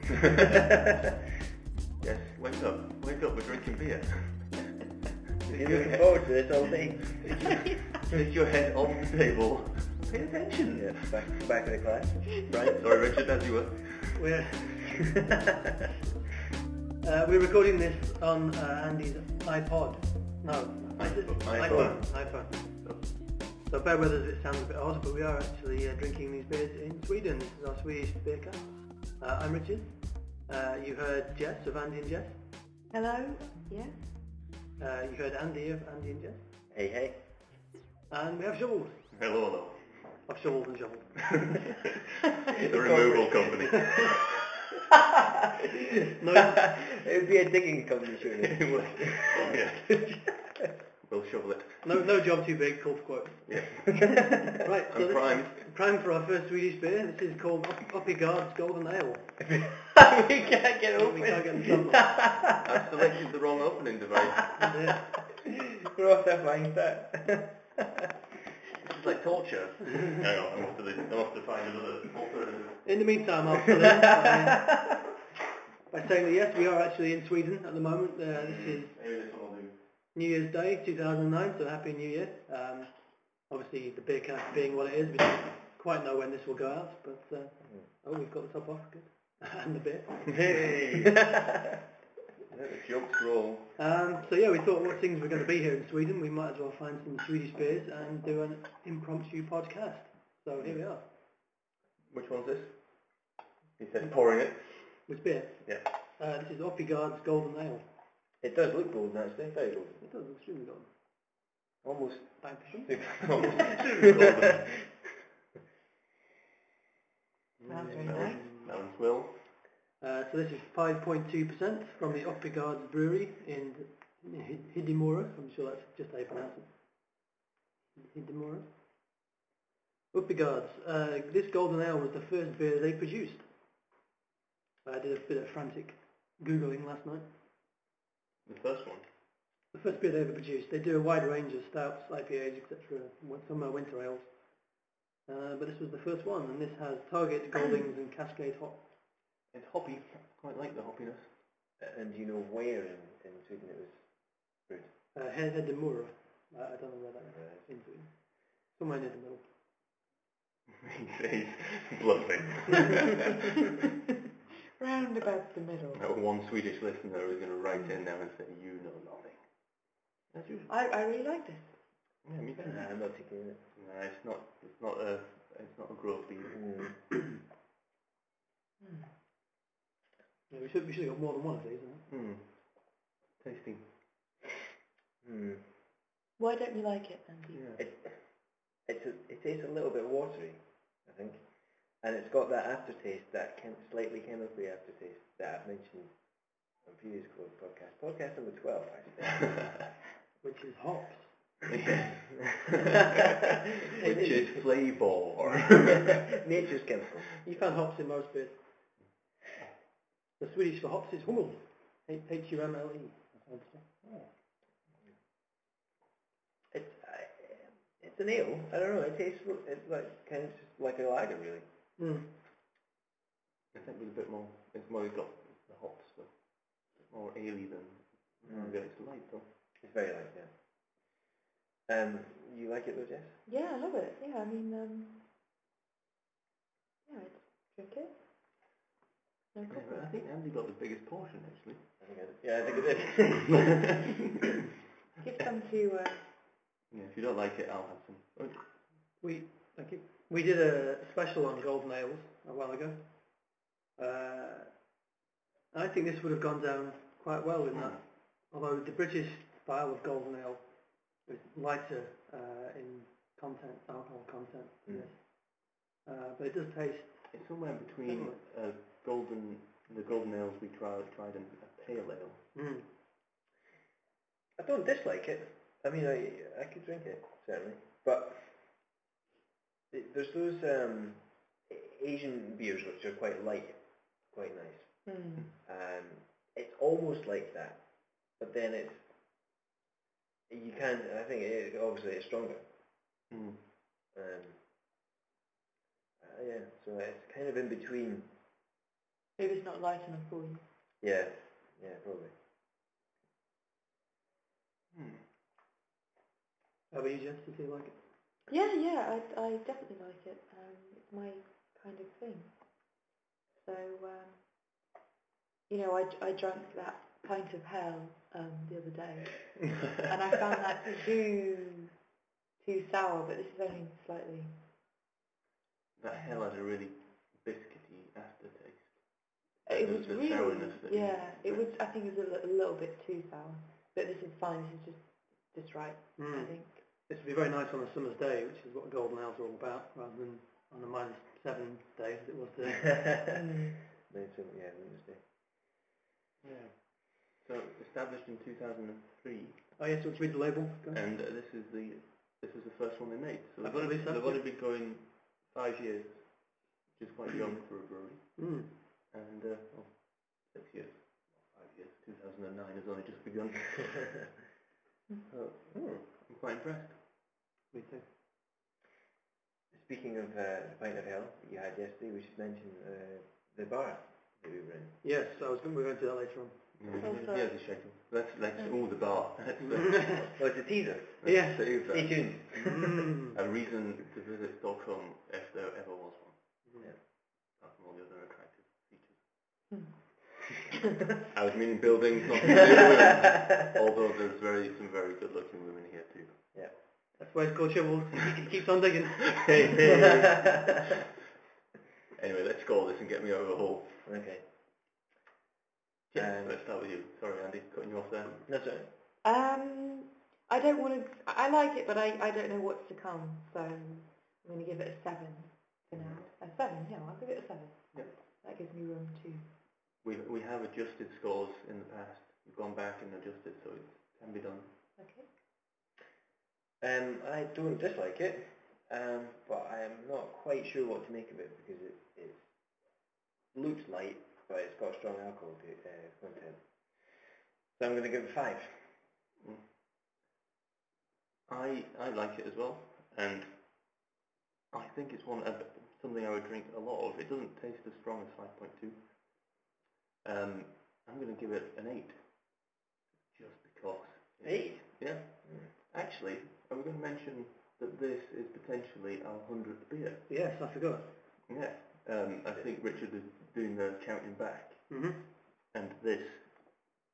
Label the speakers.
Speaker 1: Yes, wake up, wake up, we're drinking beer.
Speaker 2: You're looking forward to this all day.
Speaker 1: Take your head off the table. Pay attention.
Speaker 2: Yeah, back, back of the class.
Speaker 1: Right, sorry Richard, as you were.
Speaker 3: we're uh, we're recording this on uh, Andy's iPod. No, is it?
Speaker 1: iPhone.
Speaker 3: iPhone. So bear with us if it sounds a bit odd, but we are actually uh, drinking these beers in Sweden. This is our Swedish beer cup. Uh, I'm Richard. Uh, you heard Jess of Andy and Jess.
Speaker 4: Hello? Yeah?
Speaker 3: Uh, you heard Andy of Andy and Jess.
Speaker 2: Hey, hey.
Speaker 3: And we have shovels.
Speaker 1: Hello,
Speaker 3: I've shovels and shovels.
Speaker 1: hello. The removal company.
Speaker 3: No,
Speaker 2: it would be a digging company, surely.
Speaker 1: yeah. We'll shovel it.
Speaker 3: no, no job too big, call for quote.
Speaker 1: Yeah.
Speaker 3: Right, so
Speaker 1: I'm
Speaker 3: this-
Speaker 1: primed.
Speaker 3: prime for our first Swedish beer. This is called Op- Oppigard's Golden Ale.
Speaker 2: we can't get
Speaker 3: We can't get in trouble.
Speaker 1: I've selected the wrong opening device.
Speaker 3: Yeah.
Speaker 2: We're off that flying start.
Speaker 1: This is like torture. Hang on, I'm off to, the, I'm off to find another alternative.
Speaker 3: In the meantime, I'll fill in by, by saying that yes, we are actually in Sweden at the moment. Uh, this is
Speaker 1: Maybe this one will do.
Speaker 3: New Year's Day 2009, so Happy New Year. Um, obviously, the beer cast being what it is, we don't quite know when this will go out, but uh, oh, we've got the top off, good. and the beer.
Speaker 1: Hey! Let the jokes roll.
Speaker 3: Um, so yeah, we thought what things were going to be here in Sweden, we might as well find some Swedish beers and do an impromptu podcast. So here we are,
Speaker 1: Which one's this? He said pouring it.
Speaker 3: with beer.
Speaker 1: Yeah.
Speaker 3: Uh, this is Oppigard's Golden Ale.
Speaker 2: It does look golden, actually. Very golden.
Speaker 3: It does look extremely golden.
Speaker 2: Almost.
Speaker 3: Bang for shot.
Speaker 1: Golden.
Speaker 4: Sounds very nice.
Speaker 1: Melons, melons will.
Speaker 3: Uh, so this is 5.2% from the Oppigard's Brewery in Hi- Hidimora. I'm sure that's just how you pronounce it. Hidimora. Oppigard's. Uh, this golden ale was the first beer they produced. I did a bit of frantic googling last night.
Speaker 1: The first one.
Speaker 3: The first beer they ever produced. They do a wide range of stouts, IPAs, etc. win- Some are winter ales. Uh, but this was the first one, and this has Target, Goldings, and Cascade Hop.
Speaker 1: It's hoppy. Quite like the hoppiness.
Speaker 2: And do you know where in, in Sweden it was brewed?
Speaker 3: Uh, Head Head and Mura. I, I don't know where that uh, is. In between. Somewhere near the middle.
Speaker 1: He's bluffing.
Speaker 4: Round about the middle.
Speaker 1: Now, one Swedish listener is going to write in now and say, you know nothing. That's you.
Speaker 4: I, I really like this.
Speaker 1: Yeah, me too.
Speaker 2: Nah, I'm not taking it.
Speaker 1: Nah, it's not, it's not a, it's not a growth beer.
Speaker 2: Mm.
Speaker 3: Yeah, we should we should have got more than one of these, isn't
Speaker 1: Hmm. Tasty.
Speaker 2: Mm.
Speaker 4: Why don't you like it, Andy?
Speaker 1: Yeah.
Speaker 2: It, it's a, it tastes a little bit watery, I think. And it's got that aftertaste, that chem- slightly chemically aftertaste that I've mentioned on previous co- podcast. Podcast number 12, actually.
Speaker 3: Which is hops.
Speaker 1: Which is flavour.
Speaker 2: Nature's chemical.
Speaker 3: You found hops in most beers. The Swedish for hops is hummel. H- H-U-M-L-E.
Speaker 2: It's, I, it's an ale. I don't know. It tastes l- it's like kind of just like a lager, really.
Speaker 3: Mm.
Speaker 1: I think with a bit more, it's more got the hops, but more aily than
Speaker 2: Mm.
Speaker 1: yeah, it's light though.
Speaker 2: It's very light, yeah. Um, you like it though, Jess?
Speaker 4: Yeah, I love it. Yeah, I mean, um, yeah, I'd drink it. No problem.
Speaker 1: I think Andy got the biggest portion actually.
Speaker 2: I think I did. Yeah, I think it did.
Speaker 4: Give some to, uh,
Speaker 1: Yeah, if you don't like it, I'll have some. Oh,
Speaker 3: We thank you. We did a special on golden ales a while ago. Uh, I think this would have gone down quite well in that. Although the British style of golden ale is lighter uh, in content, alcohol content. than
Speaker 2: Mm.
Speaker 3: this. Uh, but it does taste
Speaker 1: It's somewhere between a uh, golden the golden ales we tried, tried in a pale ale.
Speaker 3: Mm.
Speaker 2: I don't dislike it. I mean, I I could drink it certainly, but it- there's those um, A- Asian beers which are quite light, quite nice.
Speaker 4: Mm.
Speaker 2: Um, it's almost like that, but then it's you can. I think it, obviously it's stronger.
Speaker 1: Mm.
Speaker 2: Um, uh, yeah, so it's kind of in between.
Speaker 4: Maybe it's not light enough for you.
Speaker 2: Yeah, yeah, probably.
Speaker 3: How about you, Jess? Do you like it?
Speaker 4: Yeah, yeah, I, I definitely like it. Um, it's my kind of thing. So, um, you know, I, I drank that pint of hell um, the other day,
Speaker 1: Hmm.
Speaker 4: and I found that too too sour. But this is only slightly.
Speaker 1: that hell had a really biscuity aftertaste.
Speaker 4: It
Speaker 1: The-
Speaker 4: was
Speaker 1: the
Speaker 4: really
Speaker 1: sourness that you-
Speaker 4: yeah. It was. I think it was a, li- a little bit too sour. But this is fine. This is just just right. I
Speaker 3: Mm.
Speaker 4: think.
Speaker 3: This would be very nice on a summer's day, which is what golden hours are all about, rather than on a minus seven day as it was today.
Speaker 4: Mm.
Speaker 2: Maybe some- yeah, Wednesday.
Speaker 3: yeah.
Speaker 1: So established in 2003,
Speaker 3: Oh yes, do you want to read the label? Go on.
Speaker 1: and uh, this is the this is the first one they made. So
Speaker 3: I
Speaker 1: they've only,
Speaker 3: believe so,
Speaker 1: they've
Speaker 3: yeah.
Speaker 1: only been going five years, which is quite young for a brewery.
Speaker 3: Mm.
Speaker 1: And uh, well, six years, five years. 2009 has only just begun. so, hmm, I'm quite impressed.
Speaker 3: Me too.
Speaker 2: Speaking of uh, the pint of hell that you had yesterday, we should mention uh, the bar that we were in.
Speaker 3: Yes, I was going. We're going to do that later on.
Speaker 1: Yeah,
Speaker 4: Oh, sorry.
Speaker 1: here's the schedule. That's that's all the bar. That's the-
Speaker 2: Oh, it's a teaser.
Speaker 1: that's
Speaker 3: Yeah.
Speaker 1: the teaser.
Speaker 2: Stay tuned.
Speaker 3: Mm.
Speaker 1: a reason to visit Stockholm if there ever was one.
Speaker 3: Mhm.
Speaker 1: Yeah. Apart from all the other attractive features.
Speaker 4: Hmm.
Speaker 1: Hmm. I was meaning buildings, not women. Although there's very some very good looking women here too.
Speaker 3: That's why it's called shovels. It keeps on digging.
Speaker 1: Hey, hey. anyway, let's score this and get me over the hole.
Speaker 2: okay.
Speaker 1: Yeah,
Speaker 2: Um,
Speaker 1: let's start with you. Sorry, Andy, cutting you off there.
Speaker 2: No, sorry.
Speaker 4: Um, I don't want to. I like it, but I, I don't know what's to come, so I'm going to give it a seven for now. A seven, yeah, I'll give it a seven.
Speaker 1: Yep.
Speaker 4: That gives me room to.
Speaker 1: We we have adjusted scores in the past. We've gone back and adjusted, so it can be done.
Speaker 4: Okay.
Speaker 2: Um, I don't dislike it, um, but I am not quite sure what to make of it because it, it looks light, but it's got strong alcohol to- uh, content. So I'm going to give it five.
Speaker 1: I I like it as well, and I think it's one of- something I would drink a lot of. It doesn't taste as strong as five point two. Um, I'm going to give it an eight, just because.
Speaker 2: Eight.
Speaker 1: Yeah. Actually, I was going to mention that this is potentially our hundredth beer.
Speaker 3: yes, I forgot.
Speaker 1: Yeah. Um, I think Richard is doing the counting back,
Speaker 3: Mm-hmm.
Speaker 1: and this